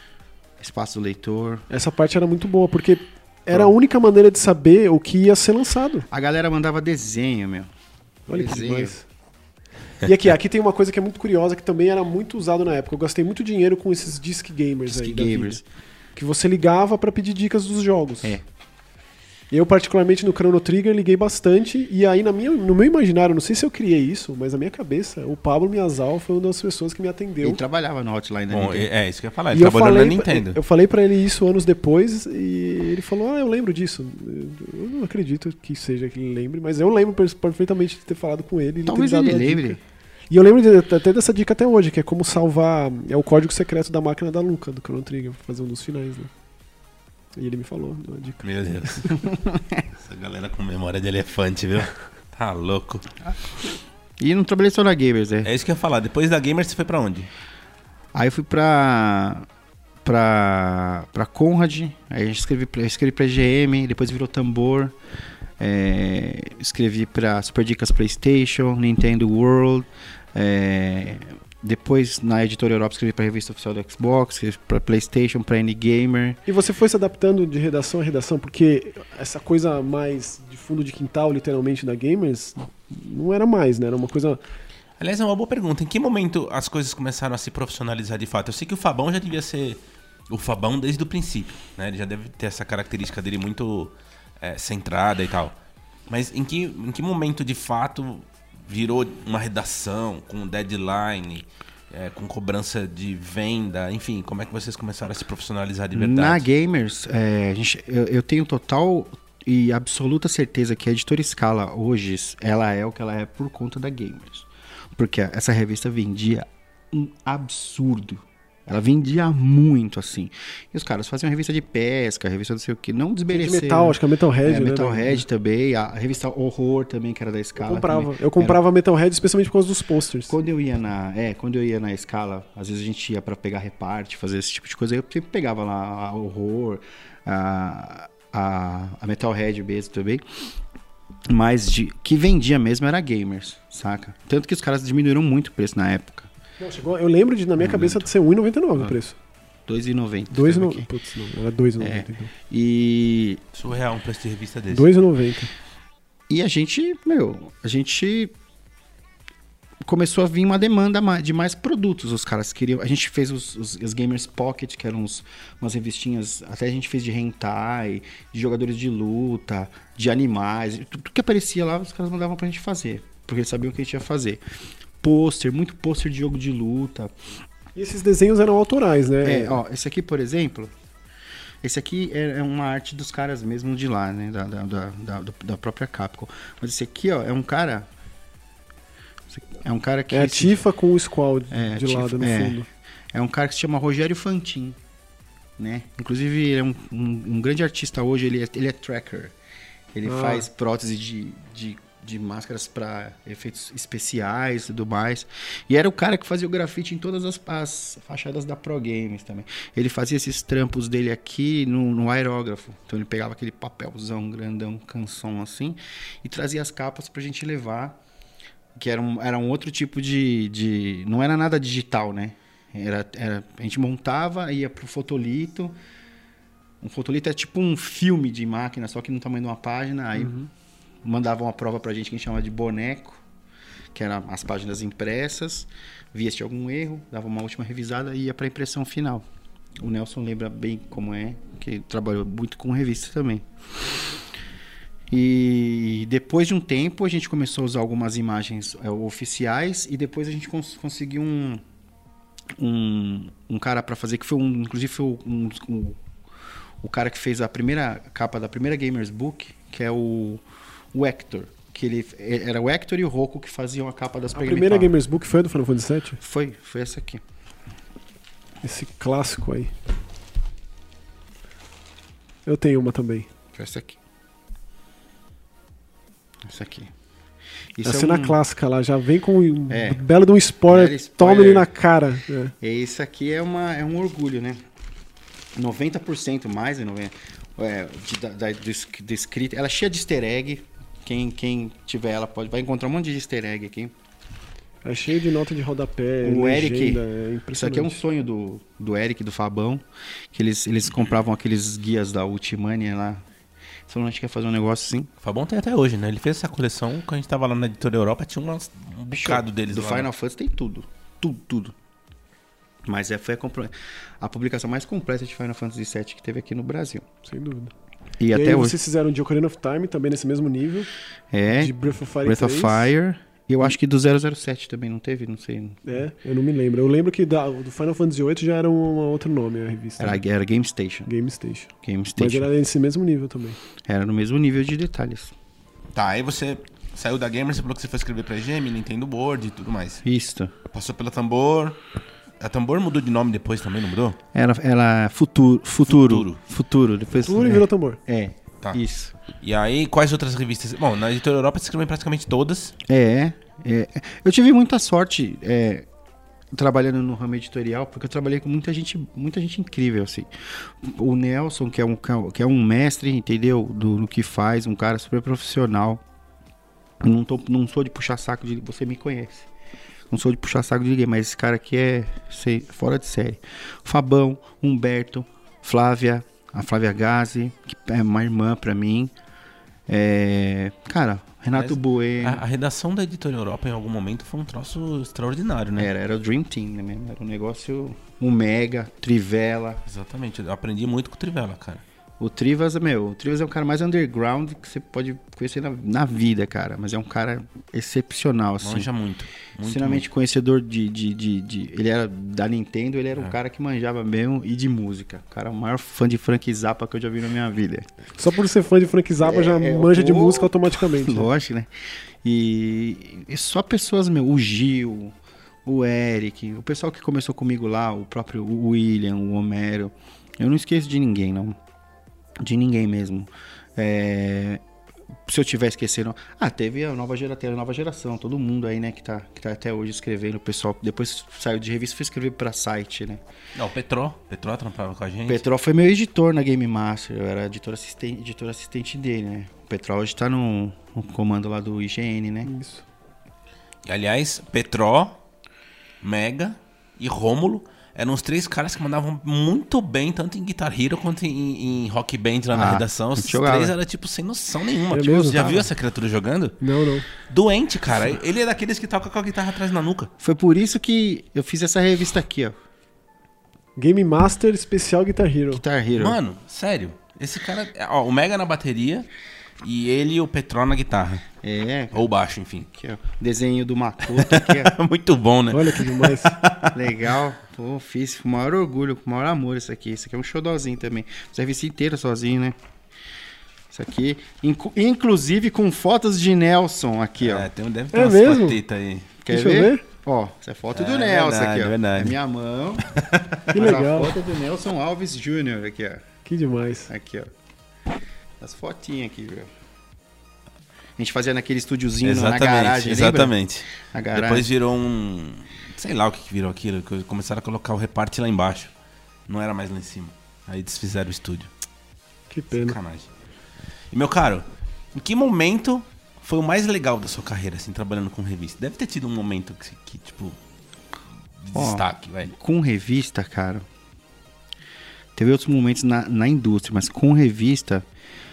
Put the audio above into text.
Espaço do leitor. Essa parte era muito boa, porque era a única maneira de saber o que ia ser lançado. A galera mandava desenho, meu. Olha que demais. E aqui, aqui tem uma coisa que é muito curiosa, que também era muito usado na época. Eu gastei muito dinheiro com esses disc gamers aí. Disc da vida. gamers. que você ligava pra pedir dicas dos jogos. É. Eu, particularmente no Chrono Trigger, liguei bastante. E aí, na minha, no meu imaginário, não sei se eu criei isso, mas na minha cabeça, o Pablo Miazal foi uma das pessoas que me atendeu. Ele trabalhava no hotline da Bom, Nintendo. é, é isso que eu ia falar. E Ele eu trabalhou falei, na Nintendo. eu falei pra ele isso anos depois e ele falou: Ah, eu lembro disso. Eu não acredito que seja que ele lembre, mas eu lembro per- perfeitamente de ter falado com ele. e ter Talvez dado ele dica. lembre. E eu lembro de- até dessa dica até hoje, que é como salvar. É o código secreto da máquina da Luca, do Chrono Trigger, pra fazer um dos finais, né? E ele me falou, deu a dica. Meu Deus. Essa galera com memória de elefante, viu? Tá louco. E não trabalhei só na Gamers, é. É isso que eu ia falar. Depois da Gamer, você foi pra onde? Aí eu fui pra. pra. pra Conrad, aí eu escrevi, pra- eu escrevi pra GM, depois virou tambor. é, escrevi pra Super Dicas PlayStation, Nintendo World. é, depois na editora Europa escrevi pra revista oficial do Xbox, pra PlayStation, pra N-Gamer. E você foi se adaptando de redação a redação, porque essa coisa mais de fundo de quintal, literalmente, da Gamers, não era mais, né? Era uma coisa. Aliás, é uma boa pergunta. Em que momento as coisas começaram a se profissionalizar de fato? Eu sei que o Fabão já devia ser o Fabão desde o princípio, né? Ele já deve ter essa característica dele muito é, centrada e tal. Mas em que, em que momento de fato virou uma redação com deadline, é, com cobrança de venda, enfim, como é que vocês começaram a se profissionalizar de Na verdade? Gamers, é, gente- eu, eu tenho total e absoluta certeza que a editora Scala hoje, ela é o que ela é por conta da Gamers. Porque essa revista vendia um absurdo. Ela vendia muito, assim. E os caras faziam revista de pesca, revista não sei o que, não De desmerecer. metal, acho que é Metalhead, é, né? Metalhead também, a revista Horror também, que era da Eu Scala. comprava. também. Eu comprava Metalhead especialmente por causa dos posters. Quando eu ia na, é, quando eu ia na escala, às vezes a gente ia pra pegar reparte, fazer esse tipo de coisa, eu sempre pegava lá a horror, a, a, a Metalhead mesmo também. Mas de, que vendia mesmo era gamers, saca? Tanto que os caras diminuíram muito o preço na época. Não, chegou- eu lembro de, na minha cabeça, de ser R$1,99 o preço. 2,90. 2,90. aqui. Putz, não, era 2,90. É. então. E, Surreal um preço de revista desse. 2,90. e a gente, meu, a gente começou a vir uma demanda ma- de mais produtos. Os caras queriam. A gente fez os, os, os Gamers Pocket, que eram uns, umas revistinhas. Até a gente fez de hentai, de jogadores de luta, de animais. Tudo que aparecia lá, os caras mandavam pra gente fazer. Porque eles sabiam o que a gente ia fazer. Pôster, muito pôster de jogo de luta. E esses desenhos eram autorais, né? É, ó, esse aqui, por exemplo. Esse aqui é é uma arte dos caras mesmo de lá, né? Da, da, da, da, da própria Capcom. Mas esse aqui, ó, é um cara. É um cara que. É a se- Tifa com o Squall de, É, de Tifa, lado no é. fundo. É um cara que se chama Rogério Fantin, né? Inclusive, ele é um, um- um grande artista hoje, ele é, ele é tracker. Ele Ah. faz prótese de, de, de máscaras para efeitos especiais e tudo mais. E era o cara que fazia o grafite em todas as, as fachadas da Pro Games também. Ele fazia esses trampos dele aqui no, no aerógrafo. Então ele pegava aquele papelzão grandão, canção assim, e trazia as capas pra gente levar. Que era um, era um outro tipo de, de. Não era nada digital, né? Era, era, a gente montava, ia pro fotolito. Um fotolito é tipo um filme de máquina, só que no tamanho de uma página. Aí mandavam uma prova pra gente que a gente chama de boneco, que eram as páginas impressas. Via se algum erro, dava uma última revisada e ia pra impressão final. O Nelson lembra bem como é, que trabalhou muito com revista também. E depois de um tempo a gente começou a usar algumas imagens é, oficiais e depois a gente cons conseguiu um, um, um cara para fazer que foi um, inclusive foi um, um, o cara que fez a primeira capa da primeira Gamers Book, que é o, o Hector. Que ele, era o Hector e o Rocco que faziam a capa das A primeira Gamers Book foi a do Final Fantasy VII? Foi, foi essa aqui. Esse clássico aí. Eu tenho uma também. Essa aqui. Essa aqui. a Isso é cena um- chala lá já vem com um É. belo de um spoiler, spoiler. toma ele na cara. É. Esse aqui é, uma, é um orgulho, né? 90% mais de 90%, é, de, da, da, do, es- do escrito. Ela é cheia de easter egg. Quem, quem tiver ela pode vai encontrar um monte de easter egg aqui. É cheio de nota de rodapé, O Eric, legenda, é Isso aqui é um sonho do, do Eric, do Fabão. Que eles, eles compravam aqueles guias da Ultimania lá. Falando, a gente quer fazer um negócio assim. O Fabão tem até hoje, né? Ele fez essa coleção, quando a gente tava lá na editora Europa, tinha umas, um bocado deles Do lá. Final Fantasy tem tudo. Tudo, tudo. Mas é, foi a, a publicação mais completa de Final Fantasy VII que teve aqui no Brasil. Sem dúvida. E, E, até aí hoje. vocês fizeram de Ocarina of Time, também nesse mesmo nível, É, de Breath of Fire Breath of 3. Fire. E eu acho que do 007 também não teve, não sei. É, eu não me lembro. Eu lembro que da, do Final Fantasy VIII já era um outro nome a revista. Era, era Game Station. Game Station. Game Mas Station. era nesse mesmo nível também. Era no mesmo nível de detalhes. Tá, aí você saiu da Gamer, você falou que você foi escrever pra EGM, Nintendo Board e tudo mais. Isso. Passou pela Tambor. A Tambor mudou de nome depois também, não mudou? Era, era futuro. Futuro. Futuro. Futuro. Depois, Tudo e é, virou tambor. É. Tá. Isso. E aí, quais outras revistas? Bom, na editora Europa você escreveu praticamente todas. É, é. Eu tive muita sorte é, trabalhando no ramo editorial, porque eu trabalhei com muita gente, muita gente incrível, assim. O Nelson, que é um, que é um mestre, entendeu? Do, no que faz, um cara super profissional. Eu Não, tô, não sou de puxar saco de. Você me conhece. Não sou de puxar saco de ninguém, mas esse cara aqui é sei, fora de série. Fabão, Humberto, Flávia, a Flávia Gazi, que é uma irmã pra mim. É, cara, Renato Mas Bueno. A, a redação da editora Europa em algum momento foi um troço extraordinário, né? Era, era o Dream Team, né mesmo? Era um negócio. Um Mega, Trivela. Exatamente. Eu aprendi muito com o Trivela, cara. O Trivas, meu, o Trivas é o cara mais underground que você pode conhecer na, na vida, cara. Mas é um cara excepcional, assim. Manja muito. muito Extremamente conhecedor de, de, de, de- Ele era da Nintendo, ele era um É. cara que manjava mesmo e de música. O cara, o maior fã de Frank Zappa que eu já vi na minha vida. Só por ser fã de Frank Zappa já É, manja de música automaticamente. né? Lógico, né? E, e só pessoas, meu, o Gil, o Eric, o pessoal que começou comigo lá, o próprio William, o Homero. Eu não esqueço de ninguém, não. De ninguém mesmo. É, se eu tiver esquecendo. Ah, teve a nova geração, a nova geração, todo mundo aí, né, que tá, que tá até hoje escrevendo. O pessoal depois saiu de revista e foi escrever pra site, né? Não, o Petró. Petró trampava com a gente. O Petrol foi meu editor na Game Master, eu era editor assistente, editor assistente dele, né? O Petrol hoje tá no, no comando lá do IGN, né? Isso. Aliás, Petró, Mega e Rômulo eram os três caras que mandavam muito bem, tanto em Guitar Hero quanto em, em Rock Band lá na Ah, redação. Os três eram, tipo, sem noção nenhuma. É Tipo, mesmo? já Tava. viu essa criatura jogando? Não, não. Doente, cara. Ele é daqueles que toca com a guitarra atrás na nuca. Foi por isso que eu fiz essa revista aqui, ó. Game Master Especial Guitar Hero. Guitar Hero. Mano, sério. Esse cara... Ó, o Mega na bateria e ele e o Petró na guitarra. É, Ou baixo, enfim. aqui, ó. Desenho do Makoto aqui, muito bom, né? Olha que demais. ó. Legal. Pô, fiz com o maior orgulho, com o maior amor isso aqui. Isso aqui é um xodózinho também. Fiz a revista inteira sozinho, né? Isso aqui. Incu- inclusive com fotos de Nelson aqui, ó. É, tem, deve ter É umas mesmo? fotitas aí. Quer Deixa eu ver? ver. Ó, essa é foto É, do Nelson verdade, aqui, ó. verdade. É minha mão. Que legal. A foto do Nelson Alves Jr. aqui, ó. Que demais. Aqui, ó. As fotinhas aqui, viu? A gente fazia naquele estúdiozinho na garagem, lembra? exatamente. Na garagem. Depois virou um. Sei lá o que que virou aquilo. que Começaram a colocar o reparte lá embaixo. Não era mais lá em cima. Aí desfizeram o estúdio. Que pena. Sacanagem. E meu caro, em que momento foi o mais legal da sua carreira, assim, trabalhando com revista? Deve ter tido um momento que, que, tipo. De Ó. destaque, velho. Com revista, cara. Teve outros momentos na, na indústria, mas com revista,